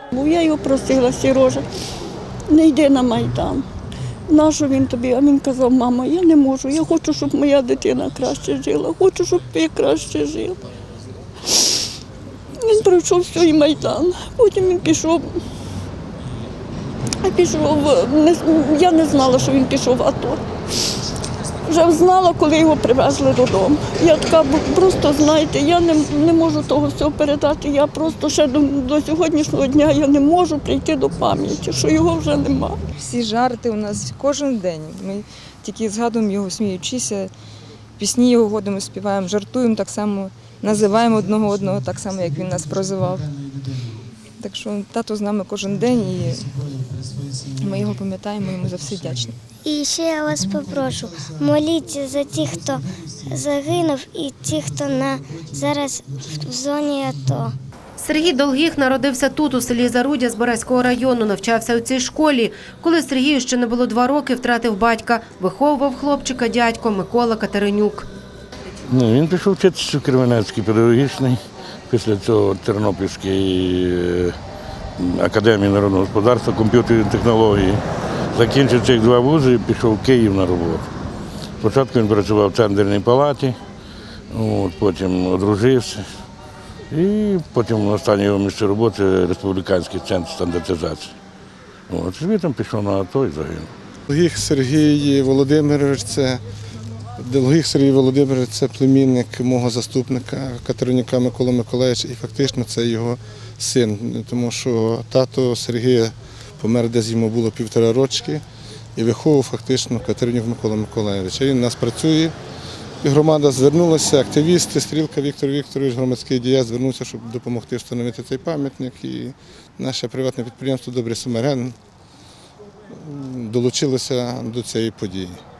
Бо я його просила, Сірожа, не йди на Майдан. Нащо він тобі? А він казав, мама, я не можу, я хочу, щоб моя дитина краще жила, хочу, щоб ти краще жив. Він пройшов свій майдан, потім він пішов. Пішов, я не знала, що він пішов в АТО. Вже знала, коли його привезли додому. Я така просто, знаєте, я не, не можу того всього передати. Я просто ще до, до сьогоднішнього дня я не можу прийти до пам'яті, що його вже нема. Всі жарти у нас кожен день. Ми тільки згадуємо його, сміючися, пісні його годимо, співаємо, жартуємо так само, називаємо одного одного так само, як він нас прозивав. Так що тато з нами кожен день і ми його пам'ятаємо, йому за все вдячні. І ще я вас попрошу, моліться за тих, хто загинув, і ті, хто на зараз в зоні АТО. Сергій Долгих народився тут, у селі Зарудя з Боразького району, навчався у цій школі. Коли Сергію ще не було два роки, втратив батька, виховував хлопчика дядько Микола Катеринюк. Ну, він пішов вчитися в Кременецький педагогічний, після цього Тернопільський е, академії народного господарства, комп'ютерні технології. Закінчив цих два вузи і пішов в Київ на роботу. Спочатку він працював в тендерній палаті, от, потім одружився. І потім останнє його місце роботи Республіканський центр стандартизації. От, звідти пішов на АТО і загинув. Долгих Сергій Володимирович це Долгих Сергій Володимирович це племінник мого заступника Катериняка Микола Миколаївича, і фактично це його син, тому що тато Сергія помер десь йому було півтора рочки і виховував фактично Катеринюк Микола Миколаївич. Він у нас працює. І громада звернулася, активісти, стрілка Віктор Вікторович, громадський діяч, звернувся, щоб допомогти встановити цей пам'ятник. І наше приватне підприємство Добрий Сумерен долучилося до цієї події.